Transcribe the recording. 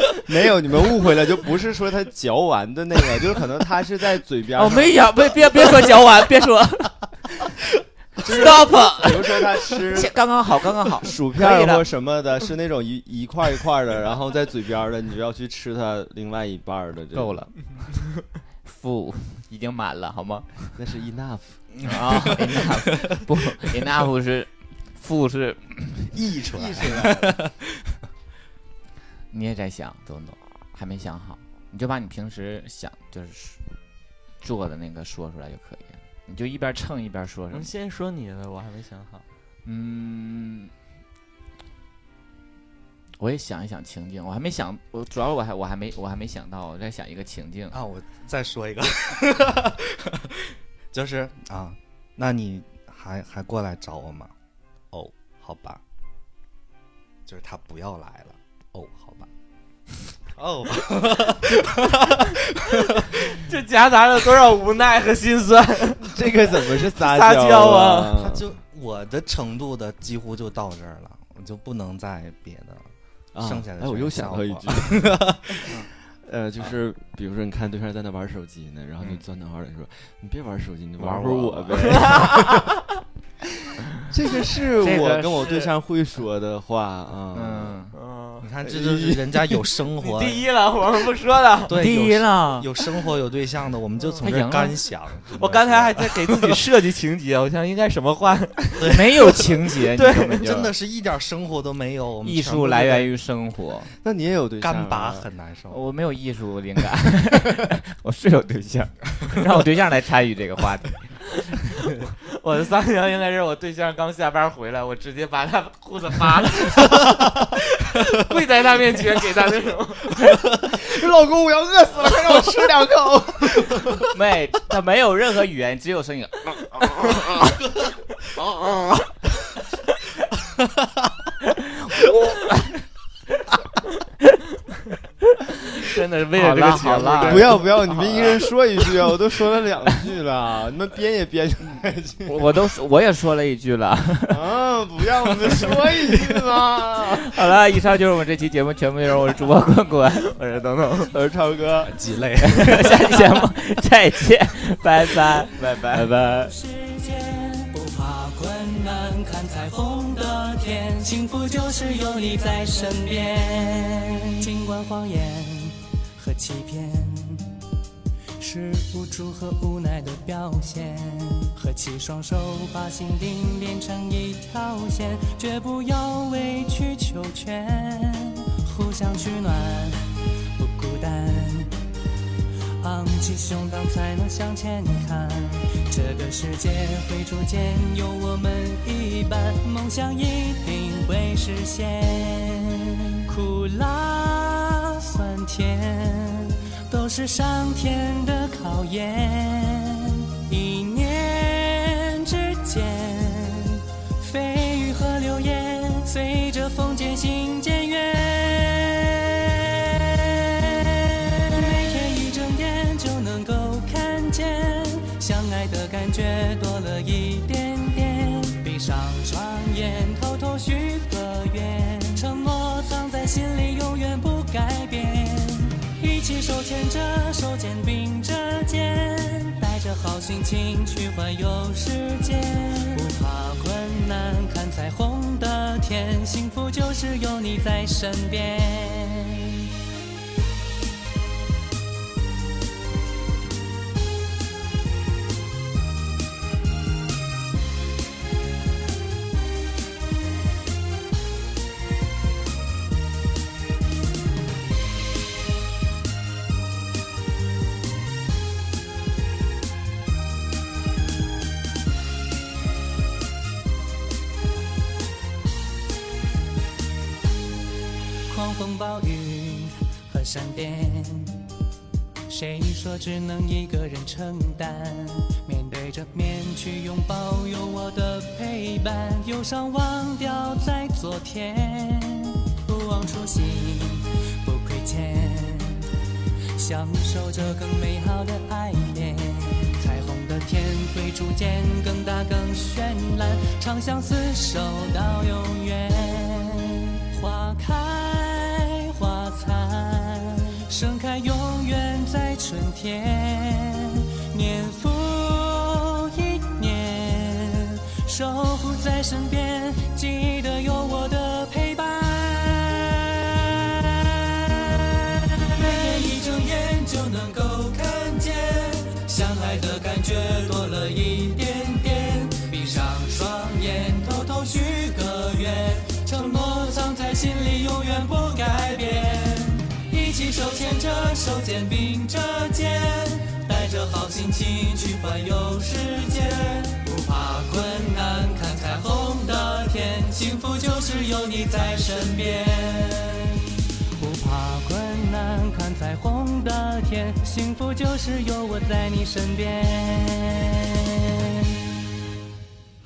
没有，你们误会了，就不是说他嚼完的那个，就是可能他是在嘴边上，哦有， 别别别说嚼完，别 说，stop，比如说他吃刚刚好，刚刚好。 薯片儿片或或什么的，是那种一一块一块的，然后在嘴边的，你就要去吃它另外一半的。够，了，负已经满了，好吗？那是 enough。啊、e n o u g h 不，enough 是负是，溢出来，你也在想，懂懂，还没想好，你就把你平时想就是做的那个说出来就可以了，你就一边蹭一边说什么你。先说你 的，我还没想好。嗯，我也想一想情境，我还没想，我主要我还我还没我还没想到，我在想一个情境。啊！我再说一个， 就是啊，那你还还过来找我吗？哦，好吧，就是他不要来了。哦，好吧。哦， 这夹杂了多少无奈和心酸？这个怎么是撒撒娇啊啊他就我的程度的几乎就到这儿了，我就不能再别的了。啊剩下的哎，我全又是想笑到一话 句，呃，就是比如说，你看对象在那玩手机呢，然后就嗯钻到耳里说：“你别玩手机，你玩会儿我我吧呗。” 这个是这个我跟我对是象会说的话啊。嗯，嗯，你看，这就是人家有生你活，第一了，我们不说了。对，第一有了，有生活有对象的，我们就从他这赢儿了干想。真 我的刚才还是在给自己设计情节，我想应该什么话？ 没有情节，你根本就真的是一点生活都没有。我们艺全部术都来在源于生 活，那你也有对象啊？干拔很难受。我没有艺术灵 感，我是有对 象，让我对象来参与这个话题。 我的三条应该是我对象刚下班回来，我直接把他裤子扒 了，跪在他面前给他那种。老公，我要饿死了，快让我吃两口。 没，他没有任何语言，只有声音。真的是为了这个节好啦好啦目，不要不 要，你们一个人说一句啊！我都说了两句了，你们编也编不下去我我都说我也说了一句了。啊！不要，你们说一句 嘛！好了，以上就是我们这期节目全部内容。我是主播滚滚，我是哎等等。我是超哥，鸡肋。下期节目 再见，拜拜。拜拜拜拜。世界不怕困难，看彩虹的天，幸福就是有你在身边。尽管谎言和欺骗是无助和无奈的表现，合起双手把心灵连成一条线，绝不要委曲求全，互相取暖，不孤单。昂起胸膛才能向前看。这个世界会逐渐有我们一半，梦想一定会实现。苦辣酸甜都是上天的考验，一念之间，蜚语和流言随着风渐行渐远。每天一睁眼就能够看见，相爱的感觉多了一点点。闭上双眼，偷偷许个愿，承诺藏在心里，永远不改变。一起手牵着手，肩并着肩，带着好心情去环游世界，不怕困难，看彩虹的天，幸福就是有你在身边。狂风暴雨和闪电，谁说只能一个人承担？面对着面去拥抱有我的陪伴，忧伤忘掉在昨天，不忘初心，不亏欠，享受着更美好的爱恋。彩虹的天会逐渐更大更绚烂，长相厮守到永远。花开花残，盛开永远在春天。年复一年，守护在身边，记得有我的陪伴。每一睁眼就能够看见，相爱的感觉多了一点点。闭上双眼，偷偷许个愿，承诺藏在心里，永远不改变。一起手牵着手，肩并着肩，带着好心情去环游世界，不怕困难，看彩虹的天，幸福就是有你在身边。不怕困难，看彩虹的天，幸福就是有我在你身边。